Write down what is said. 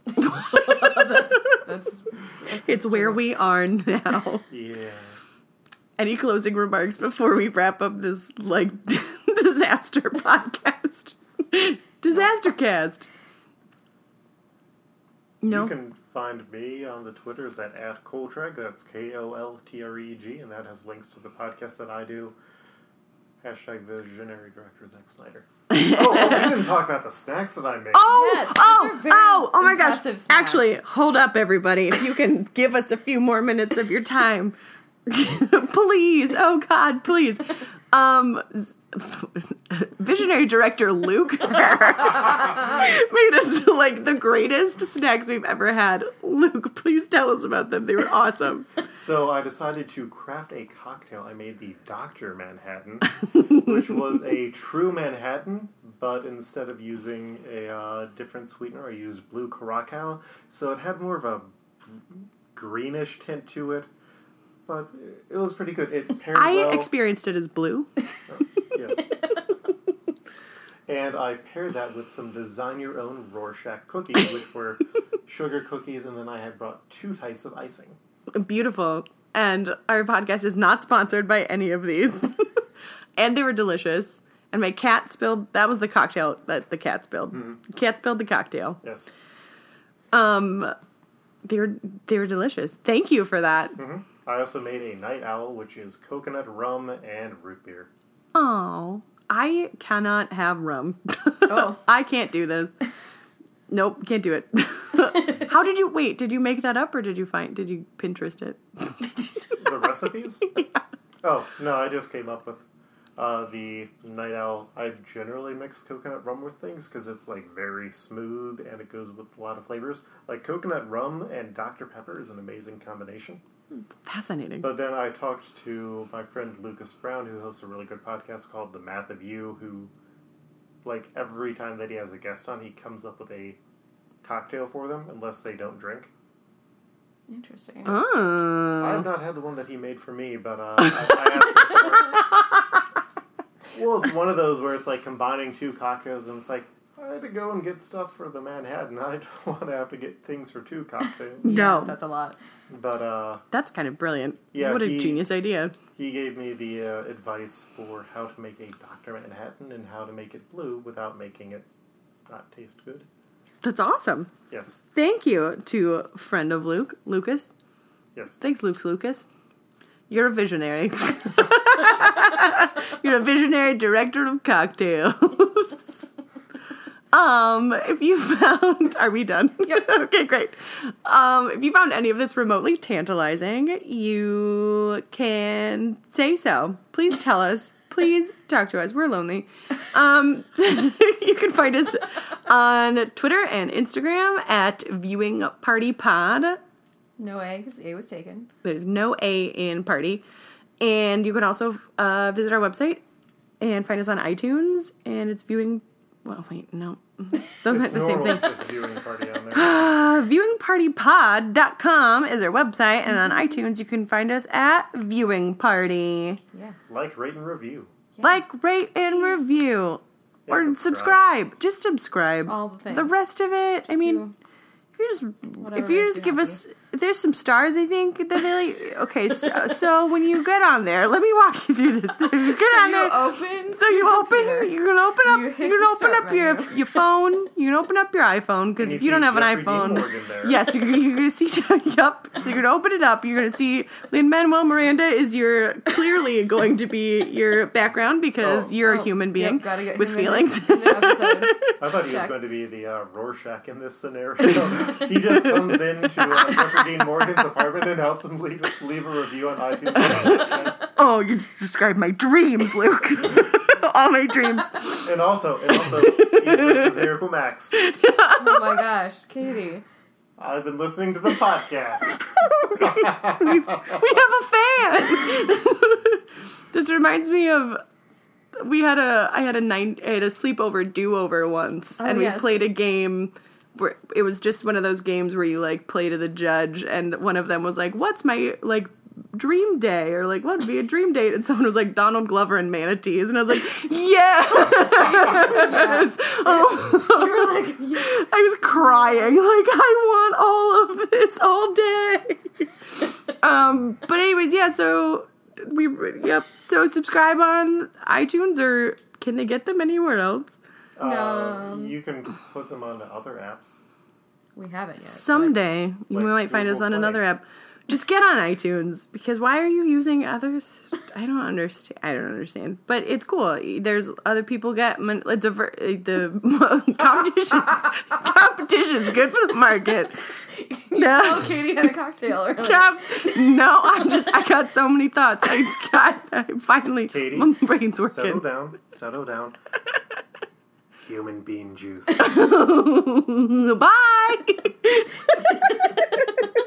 That's It's where we are now. Yeah. Any closing remarks before we wrap up this like disaster podcast? disaster cast. No. You can find me on the Twitters at, at Koltreg. That's K O L T R E G, and that has links to the podcast that I do. Hashtag visionary director Zack Snyder. oh, oh, we didn't talk about the snacks that I made. Oh, Yes, these oh, oh, oh my gosh. snacks. Actually, hold up, everybody. If you can give us a few more minutes of your time. please. Oh, God, please. Um, visionary director Luke made us like the greatest snacks we've ever had. Luke, please tell us about them. They were awesome. So I decided to craft a cocktail. I made the Doctor Manhattan, which was a true Manhattan, but instead of using a uh, different sweetener, I used blue curacao. So it had more of a greenish tint to it, but it was pretty good. It paired I well. experienced it as blue. yes. And I paired that with some design your own Rorschach cookies, which were sugar cookies, and then I had brought two types of icing. Beautiful. And our podcast is not sponsored by any of these. and they were delicious. And my cat spilled that was the cocktail that the cat spilled. The cat spilled the cocktail. Yes. Um they were they were delicious. Thank you for that. hmm I also made a night owl, which is coconut rum and root beer. Oh, I cannot have rum. Oh. I can't do this. Nope, can't do it. How did you wait? Did you make that up or did you find did you Pinterest it? The recipes? Oh no, I just came up with uh, the night owl. I generally mix coconut rum with things because it's like very smooth and it goes with a lot of flavors. Like coconut rum and Dr Pepper is an amazing combination. Fascinating. But then I talked to my friend Lucas Brown, who hosts a really good podcast called The Math of You, who, like, every time that he has a guest on, he comes up with a cocktail for them, unless they don't drink. Interesting. I have Oh. not had the one that he made for me, but uh, I, I asked him for it. Well, it's one of those where it's like combining two cocktails, and it's like, I had to go and get stuff for the Manhattan. I don't want to have to get things for two cocktails. No. That's a lot. But uh, That's kind of brilliant. Yeah, what a he- genius idea. He gave me the uh, advice for how to make a Dr. Manhattan and how to make it blue without making it not taste good. That's awesome. Yes, Thank you to a friend of Luke, Lucas. yes. Thanks, Luke's Lucas. You're a visionary. You're a visionary director of cocktails. um, if you found, are we done? Yep. okay, great. Um, if you found any of this remotely tantalizing, you can say so. Please tell us. Please talk to us. We're lonely. Um, you can find us on Twitter and Instagram at Viewing Party Pod. No A, because A was taken. There's no A in party. And you can also uh, visit our website and find us on iTunes. And it's viewing. Well, wait, no. Those aren't the same thing. just viewing party on there. Uh, viewingpartypod.com is our website. And on iTunes, you can find us at Viewing Party. Yes. like, rate, and review. Like, rate, and review. Yeah, or subscribe. Just subscribe. All the things. The rest of it, I mean, So, if you just if you just you give us there's some stars i think that they like okay so, so when you get on there let me walk you through this if you get so on you there open. so you your open computer. you can open up You you, hit can open up your menu. your phone you can open up your iphone because if you you don't have an Jeffrey Dean iphone yes you're, you're gonna see yep so you're gonna open it up you're gonna see lin manuel miranda is your clearly going to be your background because Oh. you're a Oh, human being yep, gotta get with him feelings the- in the episode. I thought he was going to be the uh, Rorschach in this scenario. he just comes into uh, Jeffrey Dean Morgan's apartment and helps him leave, leave a review on iTunes. oh you just described my dreams luke all my dreams and also, and also, he's versus Miracle Max. oh my gosh, Katie. I've been listening to the podcast. we have a fan. this reminds me of we had a I had a nine I had a sleepover do over once, Oh, and yes. we played a game where it was just one of those games where you like play to the judge, and one of them was like, "What's my like." Dream day, or like, what would be a dream date? And someone was like Donald Glover and manatees, and I was like, yes! oh, like, yeah. I was crying, like I want all of this all day. um, but anyways, yeah. So we, yep. So subscribe on iTunes, or can they get them anywhere else? Uh, No. you can put them on other apps. we haven't yet. but- Someday you Like might find us on Play. another app. Just get on iTunes because why are you using others? I don't understand. I don't understand. But it's cool. There's other people get mon- a diver- uh, the competition. competition's good for the market. No. Katie had a cocktail earlier. Cap- no, I'm just. I got so many thoughts. I got. I finally, Katie, my brain's working. Settle working. down. Settle down human bean juice. Bye.